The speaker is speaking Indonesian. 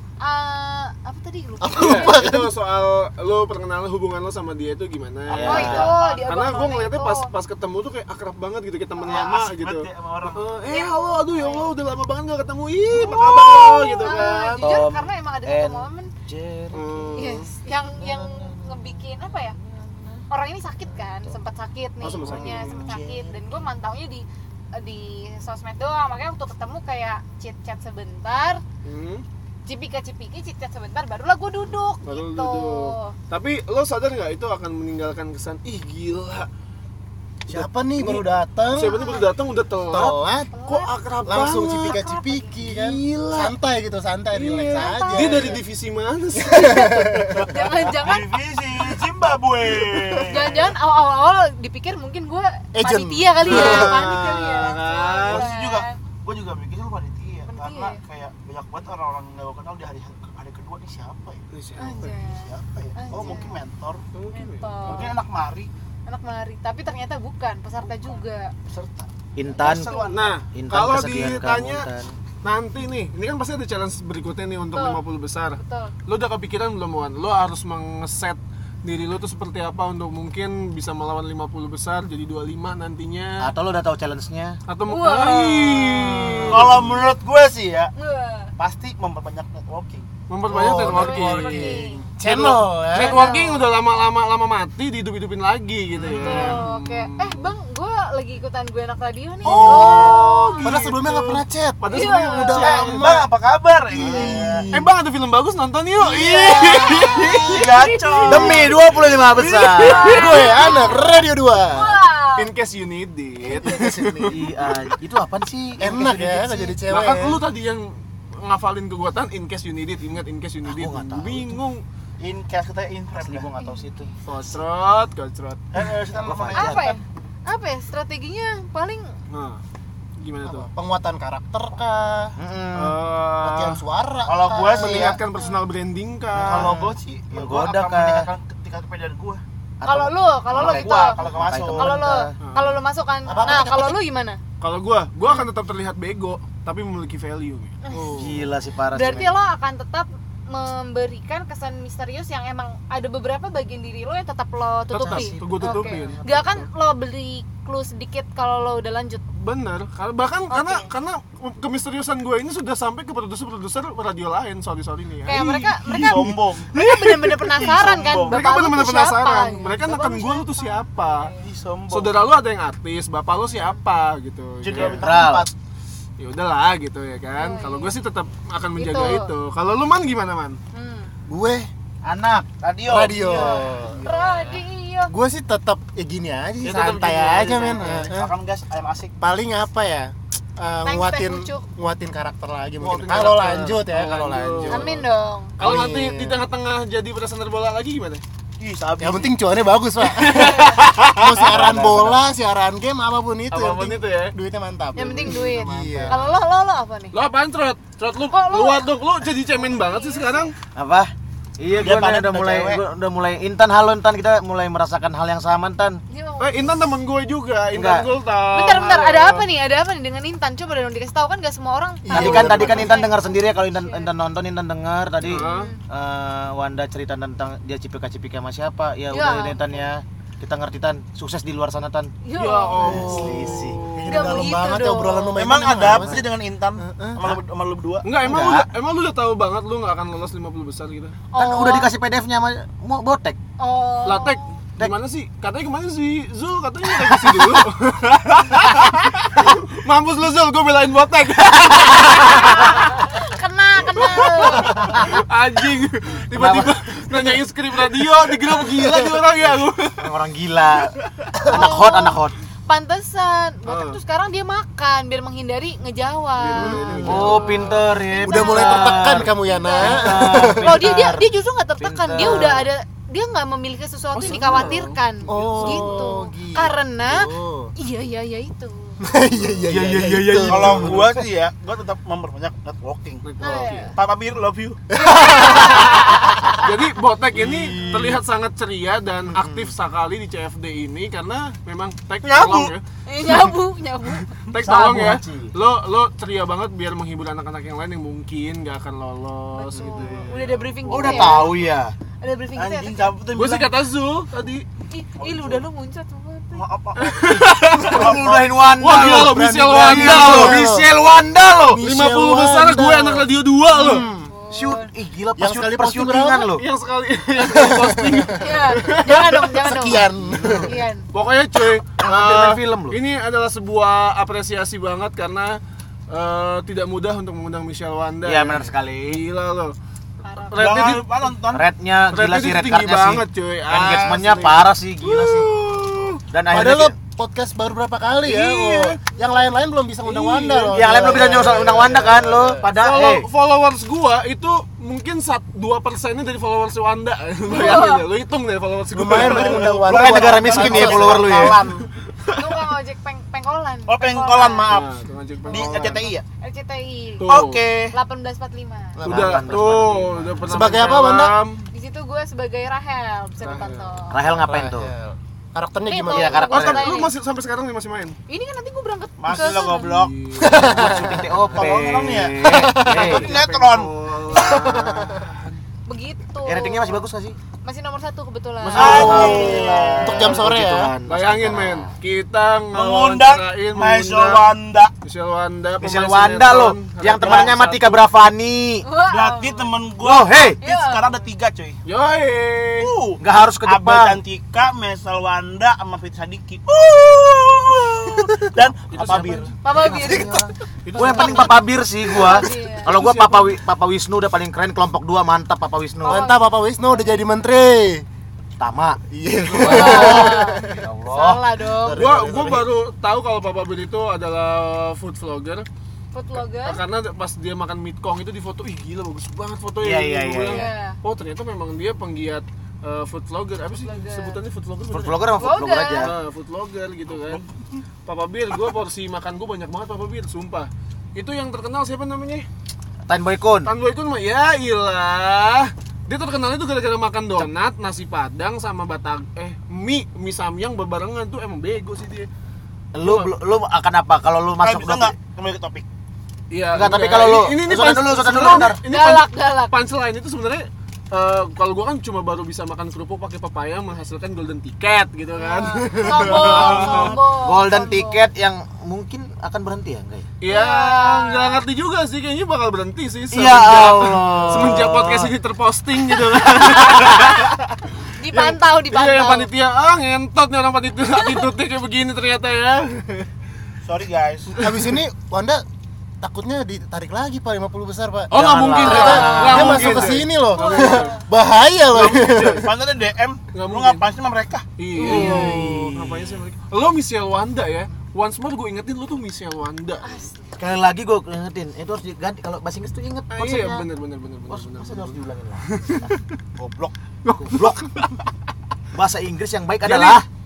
eh, apa tadi lupa? Iya, itu soal lu perkenalan hubungan lu sama dia itu gimana? Iya. Oh itu di Karena abang gue none ngeliatnya itu. pas pas ketemu tuh kayak akrab banget gitu kayak temen Iya, lama asik gitu. banget ya sama orang. Eh, halo, aduh ya Allah udah lama banget gak ketemu. Ih, apa kabar lo gitu Ah, kan. jujur Tom karena emang ada satu and momen Jerry. Hmm. yes, yang yang ngebikin apa ya orang ini sakit kan sempat sakit nih Oh, sempat sakit. ibunya, Iya. sempat sakit dan gue mantaunya di di sosmed doang makanya waktu ketemu kayak chit chat sebentar Hmm. cipika cipiki chit chat sebentar barulah gue duduk Baru lu gitu duduk. Tapi lo sadar nggak itu akan meninggalkan kesan ih gila. Siapa nih baru datang? Siapa tuh baru datang udah telat. Telat. Kok akrab Langsung banget? cipika cipiki kan. Gila. Santai gitu, santai, relax Iya. aja. Dia dari divisi mana sih? jangan-jangan Divisi Zimbabwe. jangan-jangan awal-awal dipikir mungkin gue Agent. panitia kali ya Ah, panik kali ya kan. Gue juga, gue juga mikir lu panitia Panitia. karena kayak banyak banget orang-orang yang gak gue kenal di hari hari kedua ini siapa ya? Ini siapa ya? Anjay. Siapa ya? Oh Anjay. mungkin mentor, Mungkin ya. Mentor. mungkin anak mari anak mari tapi ternyata bukan peserta juga peserta. Intan. Kesel, Nah, Intan kalau kesekian kamu, ditanya Intan. nanti nih, ini kan pasti ada challenge berikutnya nih untuk 50 Betul. besar. betul Lo udah kepikiran belum Wan? Lo harus mengeset diri lo tuh seperti apa untuk mungkin bisa melawan 50 besar jadi 25 nantinya Atau lo udah tahu challenge-nya? atau Wah. Ih, Kalau menurut gue sih ya, Wah. pasti memperbanyak networking. memperbanyak Oh, networking. networking. Channel ya. Networking udah lama-lama lama mati dihidup-hidupin lagi gitu ya. Betul, oke. Eh bang, gue lagi ikutan gue enak radio nih. Oh, Padahal sebelumnya nggak pernah chat. Padahal Iya. sebelumnya udah Udah Eh, lama. bang apa kabar? Iya. Eh bang ada film bagus nonton yuk. Gacor. Demi 25 besar. Gue anak Radio 2. Wah. Iya. In case you need it. Iya, itu apa sih? Enak ya, nggak jadi cewek. Bahkan lu tadi yang ngafalin kekuatan in case you need it, ingat in case you need it. nggak tahu Bingung. In case kita in prep dah. atau situ. Kocrot, kocrot. Eh, eh, kita nelfon aja. Apa ya? Apa ya strateginya paling Nah, gimana tuh? Penguatan karakter kah? Eh, Latihan suara. Kalau kah? gua sih ya, meningkatkan personal branding Iya. kalau kah? gue sih, ya gue Menggoda akan kah? meningkatkan tingkat kepedean gue. kalau lu, kalau Kalau lu gitu. gua, kalau gua masuk. Kalau lu, kalau lu masuk kan. Apa-apa, Nah, apa-apa. kalau lu gimana? Kalau gua, gua akan tetap terlihat bego tapi memiliki value. Gila sih parah Berarti sih. lo akan tetap memberikan kesan misterius yang emang ada beberapa bagian diri lo yang tetap lo tutupi. Tetap, gua tutupin. Oke. Nggak akan lo beli clue sedikit kalau lo udah lanjut. Bener, kar- bahkan karena karena kemisteriusan gue ini sudah sampai ke produser-produser radio lain, sorry sorry nih ya. Kayak mereka mereka Sombong. mereka bener-bener penasaran kan. Sombong. mereka bapak lu benar-benar tuh siapa, penasaran. gitu. Mereka Bapak neken lu gue lu tuh siapa? Ih, sombong. Saudara lu ada yang artis, bapak lu siapa gitu. jadi ya. Ral. bintang empat. ya udahlah gitu ya kan. Kalau gue sih tetap akan menjaga Iya, Gitu. itu. Kalau lu man gimana man? Hmm. Gue Anak, radio. radio. Radio. Gue sih tetap ya gini aja sih, Ya, tetap santai gini aja aja, men. santai. Eh, eh. Iya. Makan gas, ayam asik. Paling apa ya? Eh, Thanks, nguatin Teh Pucuk. nguatin karakter lagi Nguatin mungkin. Kalau karakter. lanjut ya, Kalau kalau lanjut. lanjut. Amin dong. Kalau Amin. nanti di tengah-tengah jadi presenter bola lagi gimana? Ih, Ih, sabi. Yang penting cuannya bagus, Pak. Mau siaran bola, siaran game, apapun itu. yang Apapun penting itu ya. Duitnya mantap. Yang penting duit. Iya. Kalau lo, lo, lo apa nih? Lo apaan trot? Trot lu, Kok lu- luat dong, lu jadi cemen banget sih sekarang Apa? Iya, Dia gue padat udah tuh mulai, cewek. gua udah mulai. Intan, halo Intan, kita mulai merasakan hal yang sama, Intan. Gila. Eh Intan temen gue juga, Enggak. Intan Gultom Bentar, bentar, Halo. ada apa nih? Ada apa nih dengan Intan? Coba dong dikasih tahu kan gak semua orang tahu. Tadi kan, bener, tadi kan bener. Intan dengar sendiri ya kalau Intan, Intan nonton, Intan dengar tadi. Heeh. eh, Wanda cerita tentang dia cipika-cipika sama siapa. Ya, Ya. udah Intan ya. Kita ngerti Tan, sukses di luar sana Tan. Yo. Ya Allah. Selisih. Kayaknya Nggak udah dalam begitu banget ya gitu dong. obrolan lu sama Emang Intan, ada apa Mas? sih dengan Intan? Sama lu- sama lu berdua? Enggak, emang Enggak. lu, emang lu udah tahu banget lu gak akan lolos 50 besar gitu Kan udah dikasih PDF-nya sama mau botek. Oh. Latek, Tek. gimana sih? Katanya kemarin si Zul katanya revisi dulu Mampus lu Zul, gue belain botek Kena, kena. Anjing, tiba-tiba nanyain skrip radio, dikira gila di orang ya lu Orang gila. anak hot, anak hot. Pantesan. Botak Ah. tuh sekarang dia makan biar menghindari ngejawab. Oh, pinter ya. Udah mulai tertekan kamu ya, Nak. Kalau Oh, dia dia dia justru nggak tertekan. Dia Pintar. udah ada dia nggak memiliki sesuatu yang dikhawatirkan. Oh, gitu. gitu. Karena Oh. iya iya iya itu. Iya iya iya iya. iya, itu. Kalau gua sih ya, gua tetap memperbanyak networking. Oke. Papa Bir, love you. Jadi botek Hmm. ini terlihat sangat ceria dan aktif sekali di CFD ini karena memang tek tolong ya. Eh, nyabu, nyabu. Tek tolong ya. Sabu, Ci. Lo lo ceria banget biar menghibur anak-anak yang lain yang mungkin gak akan lolos gitu. Udah ada briefing Oh, udah gitu ya? tahu ya. Ada briefing gitu ya? Anjing cabut tuh Gue sih bilang, kata Zul tadi. Ih, ih, udah lu muncrat banget. Maaf, maaf. Udahin Wanda. Wah gila lo Iya, berani- Michelle berani Wanda lo. lo. Michelle Wanda lo. Michelle 50 besar Wanda. Hmm. gue anak radio 2 lo. Shoot, ih gila Yang pas shoot, sekali pas posting syutingan berapa? lo. Yang sekali yang sekali posting. Ya, jangan dong, jangan dong. Sekian. Sekian. Pokoknya cuy, Hampir eh, main film loh. Ini adalah sebuah apresiasi banget karena eh, tidak mudah untuk mengundang Michelle Wanda. ya. Iya benar sekali. Gila lo. Parah. Rate Jangan di- lupa nonton. Rednya gila Rate-nya sih tuh red tinggi cardnya sih. banget, cuy. Ah, Engagementnya Asli. parah sih, gila sih. Dan Padahal akhirnya lo podcast baru berapa kali ya? Iya. Oh, Yang lain-lain belum bisa ngundang Iya. Wanda loh. yang lain lo bisa nyusul undang Wanda kan lo. Padahal Follow, eh, followers gua itu mungkin sat dua persennya dari followers Wanda. Bayangin ya, lu hitung deh followers gua. Nah, Lumayan berarti ngundang Wanda. Lu kayak negara Wanda- miskin ya, Wanda- follower lu ya. Kalan. Lu nggak ngojek peng pengkolan. Oh, pengkolan maaf. Nah, tukang ojek Di pengolahan. RCTI ya? RCTI. Tuh. Oke. 1845. Udah Lapan, tuh, udah pernah Sebagai apa, mencelam. Wanda? Di situ gue sebagai Rahel bisa ditonton. Rahel ngapain tuh? Rahel. Iya. Karakternya Nih, gimana? Iya, Oh, karakter. tapi lu masih sampai sekarang nih masih main. Ini kan nanti gue berangkat Masih lo sana. goblok. Buat syuting TOP. Tolong dong ya. Eh, Itu netron. Begitu. eh, ratingnya masih bagus gak sih? Masih nomor satu kebetulan. Masih Ah, nomor satu. Anjing. Untuk jam sore Puji ya. Tuhan, Mas Bayangin Kita. men, kita Mengundang ngewawancarain, Michael mengundang Wanda. Michelle Wanda, pemain Michelle Wanda sinetron, lo, yang Harga temannya sama satu. Tika Bravani. Wow. Berarti temen gua Oh, hey, Dit, sekarang ada tiga cuy. Yoi. Iya. Uh, nggak harus ke Abel Jepang. Cantika, Mesel Wanda, sama Fit Sadiki. Uh, dan Papa Bir. Papa Bir. Itu Gue yang paling Papa Bir sih gua. Iya. Kalau gua Papa Wi- Papa Wisnu udah paling keren kelompok 2 mantap Papa Wisnu. Mantap Bapak Wisnu udah jadi menteri. Tama. Iya. Ya Allah. Salah dong. gua gua baru tahu kalau Papa Bill itu adalah food vlogger Food vlogger. karena pas dia makan meat kong itu di foto ih gila bagus banget fotonya Gitu Iya, Gua iya, iya, bilang, iya. oh ternyata memang dia penggiat eh, food vlogger apa sih sebutannya food vlogger Food bener ya? vlogger sama food vlogger Vlogger. aja. Ah, food vlogger gitu kan Papa Bill gua porsi makan gua banyak banget Papa Bill sumpah itu yang terkenal siapa namanya Tan Boy Kun. Tan Boy Kun mah ya ilah dia terkenalnya tuh gara-gara makan donat, nasi padang, sama batag eh mie mie samyang berbarengan tuh emang bego sih dia. Lu bel- lu akan apa kalau lu Kalian masuk Eh, bisa dulu? nggak kembali ke topik? Iya. Enggak, tapi kalau lu- ini ini sosokan punch- dulu, sosokan dulu, sebenarnya- bentar. Ini Galak, punch- galak. punchline itu sebenarnya eh, kalau gua kan cuma baru bisa makan kerupuk pakai pepaya menghasilkan golden ticket gitu Iya. kan. Sombong, sombong. Golden sombong. ticket yang mungkin akan berhenti ya, enggak ya? Iya, nggak ngerti juga sih kayaknya bakal berhenti sih Ya Allah. semenjak podcast Iya. ini terposting gitu kan. Dipantau, dipantau. Iya, yang panitia ah ngentot nih orang panitia attitude kayak begini ternyata ya. Sorry guys. Habis ini Wanda takutnya ditarik lagi Pak 50 besar Pak. Oh, nggak Janganlah. mungkin Ternyata ternyata. Nggak dia mungkin, masuk ke cuy. sini loh. Nggak mungkin. Bahaya loh. Pantas ada DM. Nggak Lu mungkin. ngapain sih sama mereka? Iya. Ngapain sih mereka? Lo Michelle Wanda ya. Once more gue ingetin lo tuh Michelle Wanda. Sekali lagi gua ingetin, itu harus diganti kalau bahasa Inggris tuh inget Ah, konsepnya. iya, bener bener bener bener. Konsepnya bener. harus diulangin lah. Goblok. Goblok. bahasa Inggris yang Iya, baik adalah